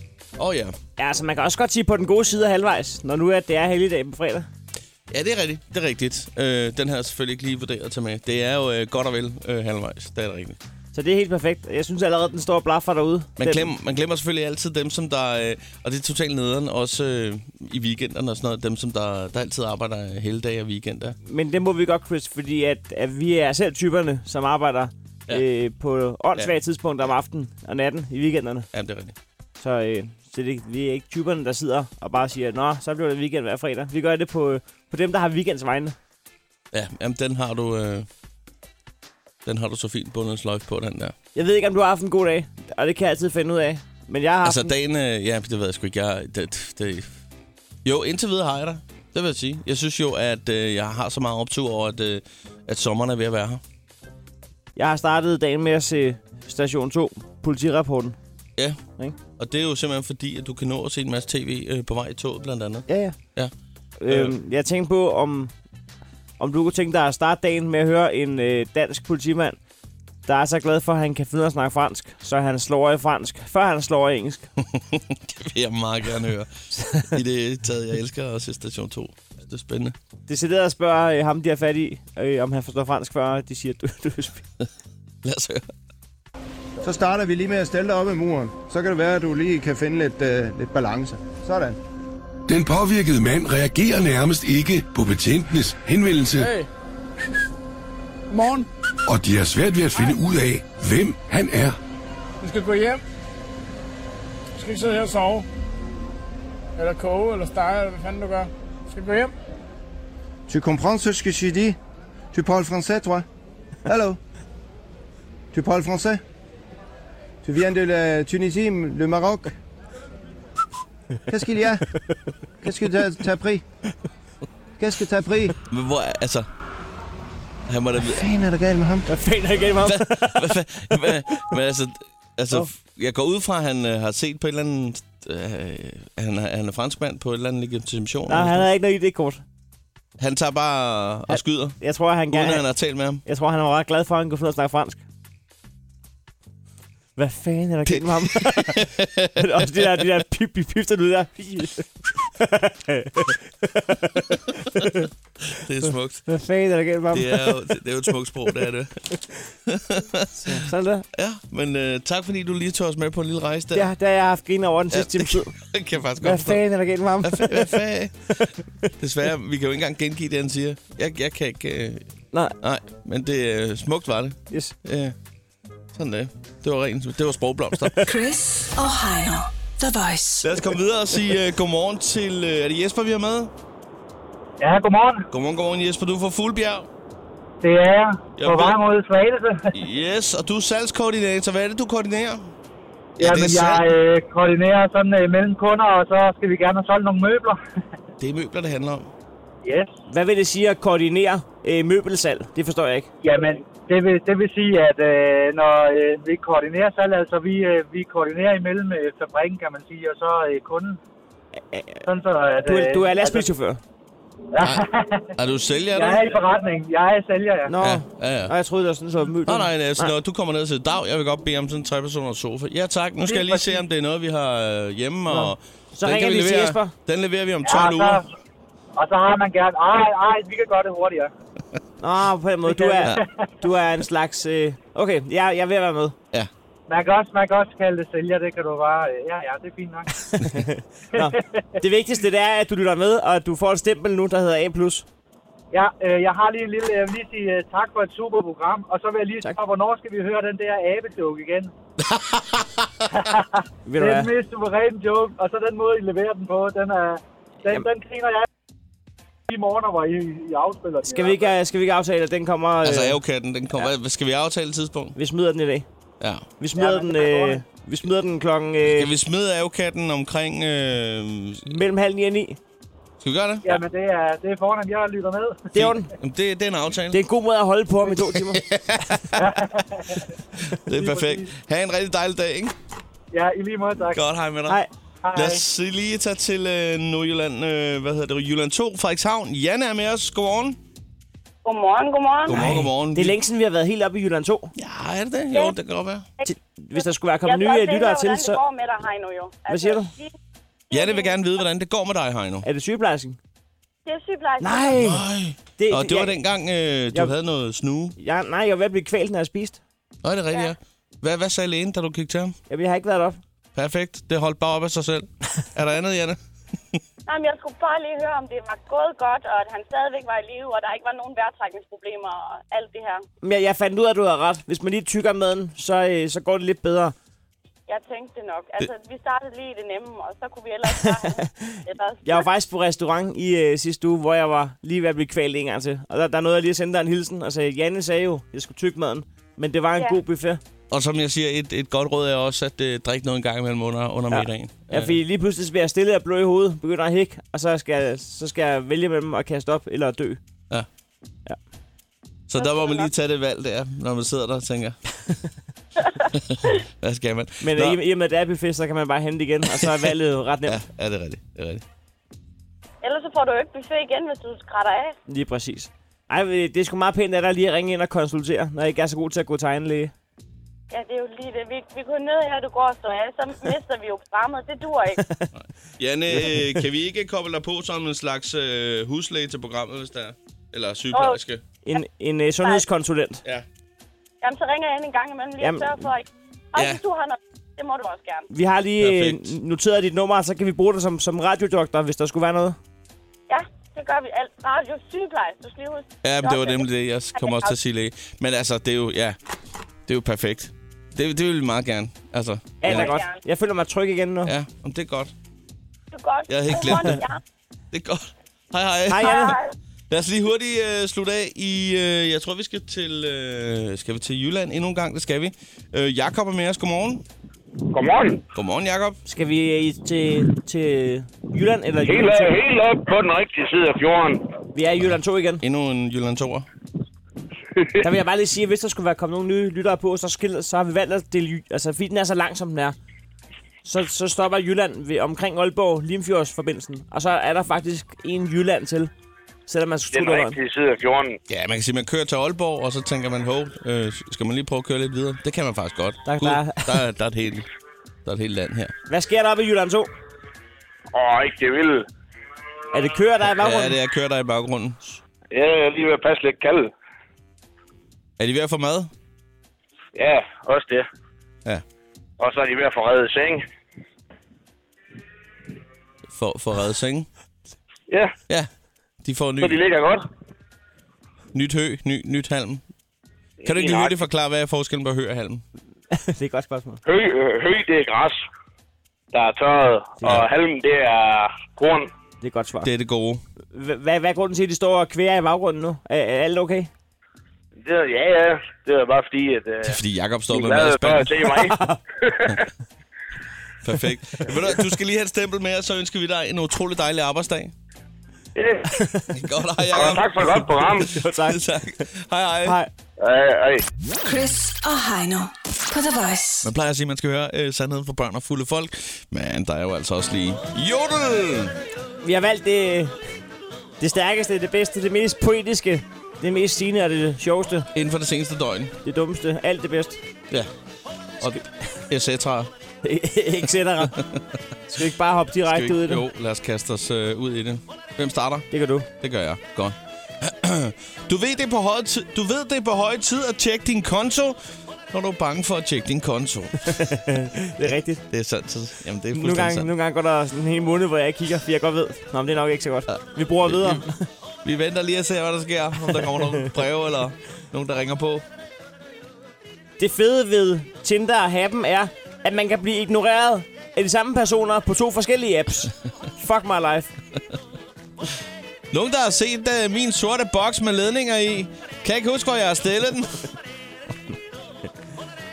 Åh oh, ja. Ja, altså man kan også godt sige på den gode side af halvvejs, når nu er det er helligdag på fredag. ja, det er rigtigt. Det er rigtigt. Øh, den har jeg selvfølgelig ikke lige vurderet til med. Det er jo øh, godt og vel øh, halvvejs. Det er det rigtigt. Så det er helt perfekt. Jeg synes allerede, den står og blaffer derude. Man, den, glemmer, man glemmer selvfølgelig altid dem, som der... Øh, og det er totalt nederen, også øh, i weekenderne og sådan noget. Dem, som der, der altid arbejder hele dage og weekender. Men det må vi godt, Chris, fordi at, at vi er selv typerne, som arbejder Ja. ja. øh, på åndssvage ja. tidspunkter om aftenen og natten i weekenderne. Jamen, det er rigtigt. Så, øh, så det, vi er ikke typerne, der sidder og bare siger, Nå, så bliver det weekend hver fredag. Vi gør det på, øh, på dem, der har weekends vegne. Ja, jamen, den har du... Øh, den har du så fint bundet en sløjf på, den der. Jeg ved ikke, om du har haft en god dag, og det kan jeg altid finde ud af. Men jeg har haft Altså en- dagen, øh, ja, det ved jeg sgu ikke. Jeg, det, det, jo, indtil videre har jeg dig. Det vil jeg sige. Jeg synes jo, at øh, jeg har så meget optur over, at, øh, at sommeren er ved at være her. Jeg har startet dagen med at se Station 2, politirapporten. Ja. Ikke? Og det er jo simpelthen fordi, at du kan nå at se en masse tv øh, på vej i toget, blandt andet. Ja, ja. Ja. Øh. Øhm, jeg tænkte på, om, om du kunne tænke dig at starte dagen med at høre en øh, dansk politimand, der er så glad for, at han kan finde ud af at snakke fransk, så han slår i fransk, før han slår i engelsk. Det vil jeg meget gerne høre. I det hele taget, jeg elsker at se Station 2. Det er spændende. Decideret at spørge øh, ham, de har fat i, øh, om han forstår fransk, før de siger, du, du er sp- Lad os høre. Så starter vi lige med at stille dig op ad muren. Så kan det være, at du lige kan finde lidt, øh, lidt balance. Sådan. Den påvirkede mand reagerer nærmest ikke på betjentenes henvendelse. Hey. Morgen. Og de har svært ved at finde ud af, hvem han er. Vi skal gå hjem. Vi skal ikke sidde her og sove. Eller koge, eller stege, eller hvad fanden du gør. Vi skal gå hjem. Tu comprends ce que je dis? Tu parles français, toi? Hallo? Tu parles français? Tu viens de la Tunisie, le Maroc? Qu'est-ce qu'il y a? Qu'est-ce que t'as, t'as pris? Qu'est-ce que t'as pris? Men hvor, er- altså... Han må da vide... Fanden er der galt med ham? Hvad fanden er igennem ham? men, men altså... altså Nå. f- jeg går ud fra, at han øh, har set på et eller andet... Øh, han, er- han er franskmand på et eller andet legitimation. Nej, eller han har ikke noget ID-kort. Han tager bare og skyder, uden Jeg tror, han at gerne... han har talt med ham. Jeg tror, han var ret glad for, at han kunne finde ud af at snakke fransk. Hvad fanden er der galt med ham? Men også det der, det der pip, pip, pip, der lyder der. Det er smukt. Hvad fanden er der galt med ham? Det er jo, det er jo et smukt sprog, det er det. Sådan der. Ja, men øh, tak fordi du lige tog os med på en lille rejse der. Ja, der har jeg haft griner over den Ja, sidste time det tid. kan jeg faktisk Hvad godt forstå. fanden er der galt med ham? Hvad fa- Hvad fa- Desværre, vi kan jo ikke engang gengive det, han siger. Jeg, jeg kan ikke... Øh, Nej, nej, men det øh, smukt var det. yes. Ja. Sådan det. Det var rent. Det var sprogblomster. Chris og Heino. The Voice. Lad os komme videre og sige øh, godmorgen til... Øh, er det Jesper, vi har med? Ja, godmorgen. Godmorgen, godmorgen Jesper. Du er fra Fuglebjerg. Det er jeg. Jeg På ved- vej mod Slagelse. Yes, og du er salgskoordinator. Hvad er det, du koordinerer? Ja, det men er jeg salg. øh, koordinerer sådan øh, mellem kunder, og så skal vi gerne have solgt nogle møbler. Det er møbler, det handler om. yes. Hvad vil det sige at koordinere øh, møbelsalg? Det forstår jeg ikke. Jamen, det vil, det vil sige, at øh, når øh, vi koordinerer salg, altså vi, øh, vi koordinerer imellem øh, fabrikken, kan man sige, og så øh, kunden. Sådan så, at, Du, er- øh, du er altså, lastbilchauffør. Er du sælger, er Jeg du? er i forretning. Jeg er sælger, ja. Nå, Ja, ja, ja. Nå, jeg troede, det var sådan, så møbel. Nej, nej, altså, når du kommer ned til dag, jeg vil godt bede om sådan en trepersoners sofa. Ja, tak. Nu skal jeg lige se, om det er noget, vi har øh, hjemme. Og Så den ringer kan vi jeg lige til levere, Jesper. Den leverer vi om 12 Ja, og, så, uger. og så har man gerne, ej, ej, vi kan gøre det hurtigere. Nå, på den måde. Du er, du er en slags... Øh, okay, jeg, jeg vil være med. Ja. Man kan også, man kan også kalde det sælger, det kan du bare, øh, ja, ja, det er fint nok. Det vigtigste det er, at du lytter med, og at du får et stempel nu, der hedder A+. Ja, øh, jeg har lige en lille, jeg vil lige sige øh, tak for et super program, og så vil jeg lige Tak. spørge, hvornår skal vi høre den der abejoke igen? Det Ved du er hvad? den mest suveræne joke, og så den måde, I leverer den på, den er, den, Jamen. den griner jeg i morgen, hvor I, I afspiller den. Skal vi ikke, øh, skal vi ikke aftale, at den kommer... Øh, Altså, avokatten, den kommer. Hvad, skal vi aftale et tidspunkt? vi smider den i dag. Ja. Vi smider Ja, den... men det er Øh, vi smider den klokken... Øh, Skal vi smide avokatten omkring... Øh, mellem halv ni og ni. skal vi gøre det? Jamen, det er, det er fornemt, jeg lytter med. Det er orden. Jamen, det, det er en aftale. Det er en god måde at holde på om i to timer. Det er perfekt. Ha' en rigtig dejlig dag, ikke? Ja, i lige måde, tak. Godt, hej med dig. Nej. Lad os lige tage til øh, Nordjylland, øh, hvad hedder det, Jylland 2, Frederikshavn. Janne er med os. Godmorgen. Godmorgen, godmorgen. Godmorgen, godmorgen. Det er længe siden, vi har været helt oppe i Jylland 2. Ja, er det det? Jo, det kan godt være. Til- Hvis der skulle være Jeg kommet skal nye også se, lyttere til, hvordan så... det går med dig, Heino, jo. Altså, siger du? de- Janne vil gerne vide, hvordan det går med dig, Heino. Er det sygeplejersken? Det er sygeplejersken. Nej! Ej. Det, Og det var jeg, dengang, øh, du Jeg- havde noget snue. Jeg, nej, jeg var ved at blive kvalt, når jeg spiste. Nå, er det rigtigt, ja. Hvad, hvad sagde lægen, da du kiggede til ham? Jamen, jeg har ikke været op. Perfekt. Det holdt bare op af sig selv. er der andet, Janne? Nej, men jeg skulle bare lige høre, om det var gået godt, og at han stadigvæk var i live, og der ikke var nogen vejrtrækningsproblemer og alt det her. Men jeg, jeg fandt ud af, at du havde ret. Hvis man lige tykker maden, så, øh, så går det lidt bedre. Jeg tænkte det nok. Altså, vi startede lige i det nemme, og så kunne vi ellers bare... ellers. Jeg var faktisk på restaurant i øh, sidste uge, hvor jeg var lige ved at blive kvalt en gang til. Og der, der nåede jeg lige at sende dig en hilsen og sagde, Janne sagde jo, jeg skulle tykke maden. Men det var en Ja. god buffet. Og som jeg siger, et, et godt råd er også at øh, drikke noget en gang imellem under, under Ja. middagen. Øh, Ja, fordi lige pludselig så bliver jeg stille og blå i hovedet, begynder at hække, og så skal, jeg, så skal jeg vælge mellem at kaste op eller at dø. Så der må man lige tage det valg der, når man sidder der og tænker... Hvad skal man? Men øh, Nå, i, i og med, at det er buffet, så kan man bare hente igen, og så er valget jo ret nemt. Ja, Ja. ja, det er rigtigt. Det er rigtigt. Ellers så får du jo ikke buffet igen, hvis du skrætter af. Lige præcis. Ej, øh, det er sgu meget pænt af dig lige at ringe ind og konsultere, når jeg ikke er så god til at gå til egen læge. Ja, det er jo lige det. Vi, vi kunne ned her, du går og står af, så mister vi jo programmet. Det dur ikke. Janne, øh, kan vi ikke koble dig på som en slags øh, huslæge til programmet, hvis der er? Eller sygeplejerske? En, en øh, sundhedskonsulent. Ja. Jamen, så ringer jeg ind en gang imellem lige Jamen- og sørger for, ikke? Og Ja. hvis du har noget, det må du også gerne. Vi har lige øh, Perfekt. noteret dit nummer, så kan vi bruge det som, som radiodoktor, hvis der skulle være noget. Ja, det gør vi alt. Radio sygeplejerske, du skal lige huske. Ja, men det var nemlig det, jeg kom også til at sige læge. Men altså, det er jo, ja, det er jo perfekt. Det, det vil vi meget gerne. Altså, Alt er Ja. godt. Jeg føler mig tryg igen nu. Ja. ja, om det er godt. Du er godt. Jeg havde helt glemt det. Det er godt. Hej, hej. Hej, Janne. Hej. Lad os lige hurtigt øh, slutte af i, øh, jeg tror, vi skal til, øh, skal vi til Jylland endnu en gang? Det skal vi. Øh, Jakob er med os. Godmorgen. Godmorgen. Godmorgen, Jakob. Skal vi øh, i- til, til Jylland eller Helt, Jylland øh, helt op på den rigtige side af fjorden. 2? Vi er i Jylland 2 igen. Endnu en Jylland 2'er. Der vil jeg bare lige sige, at hvis der skulle være kommet nogle nye lyttere på, så, skil, så har vi valgt at dele... Jy- Altså, fordi den er så lang, som den er, så, så stopper Jylland ved, omkring Aalborg, Limfjordsforbindelsen. Og så er der faktisk en Jylland til, selvom man skulle Den tro, det var en. rigtige side af fjorden. Ja, man kan sige, man kører til Aalborg, og så tænker man, hov, øh, skal man lige prøve at køre lidt videre? Det kan man faktisk godt. Der- Gud, der- der, er- der, er et helt, der er et helt land her. Hvad sker der oppe i Jylland 2? Åh, ikke det vilde. Er det køer, der er i baggrunden? Ja, det er kører der i baggrunden. Ja, jeg er lige ved at passe lidt kald. Er de ved at få mad? Ja, også det. Ja. Og så er de ved at få reddet seng. For, for at redde sengen? Ja, Ja. De får ny, så de ligger godt. nyt hø, ny, nyt halm. Kan du ikke lige hurtigt forklare, hvad er forskellen på hø og halm? det er et godt spørgsmål. Hø, øh, hø, det er græs, der er tørret. Og halm, det er korn. Det er et godt svar. Det er det gode. Hva- Hvad hvad er grunden til, at de står og kværer i baggrunden nu? Er, er alt okay? Det er, ja, ja. Det er bare fordi, at... Øh, Det er fordi, Jakob står de er med mad i glade for at spanden. se mig. Perfekt. Ved du, hvad, du skal lige have et stempel med, og så ønsker vi dig en utrolig dejlig arbejdsdag. Ja. Godt, hej Og Jacob. tak for et godt program. Jo, tak. tak. Hej, hej. Hej. Ej, ej. Chris og Heino på The Voice. Man plejer at sige, at man skal høre øh, sandheden for børn og fulde folk. Men der er jo altså også lige jodel. Vi har valgt det, det stærkeste, det bedste, det mest poetiske, det mest sigende og det sjoveste, Inden for det seneste døgn. det dummeste, alt det bedste, Ja. Og et cetera. etc. Skal vi ikke bare hoppe Skal direkte vi ud i ikke- det? Jo, lad os kaste os øh, ud i det. Hvem starter? Det kan du. Det gør jeg. Godt. Du ved, det er på høje tid, du ved, det er på høje tid at tjekke din konto, når du er bange for at tjekke din konto. Det er rigtigt. Det er sandt. så- Jamen, det er Nogle fuldstændig gange, sandt. nogle gange går der sådan en hel måned, hvor jeg ikke kigger, fordi jeg godt ved, Nå, men det er nok ikke så godt. Vi bruger videre. Vi venter lige og ser, hvad der sker. Om der kommer nogle breve, eller nogen, der ringer på. Det fede ved Tinder og Happen er, at man kan blive ignoreret af de samme personer på to forskellige apps. Fuck my life. Nogen, der har set uh, min sorte boks med ledninger i. Kan ikke huske, hvor jeg har stillet den.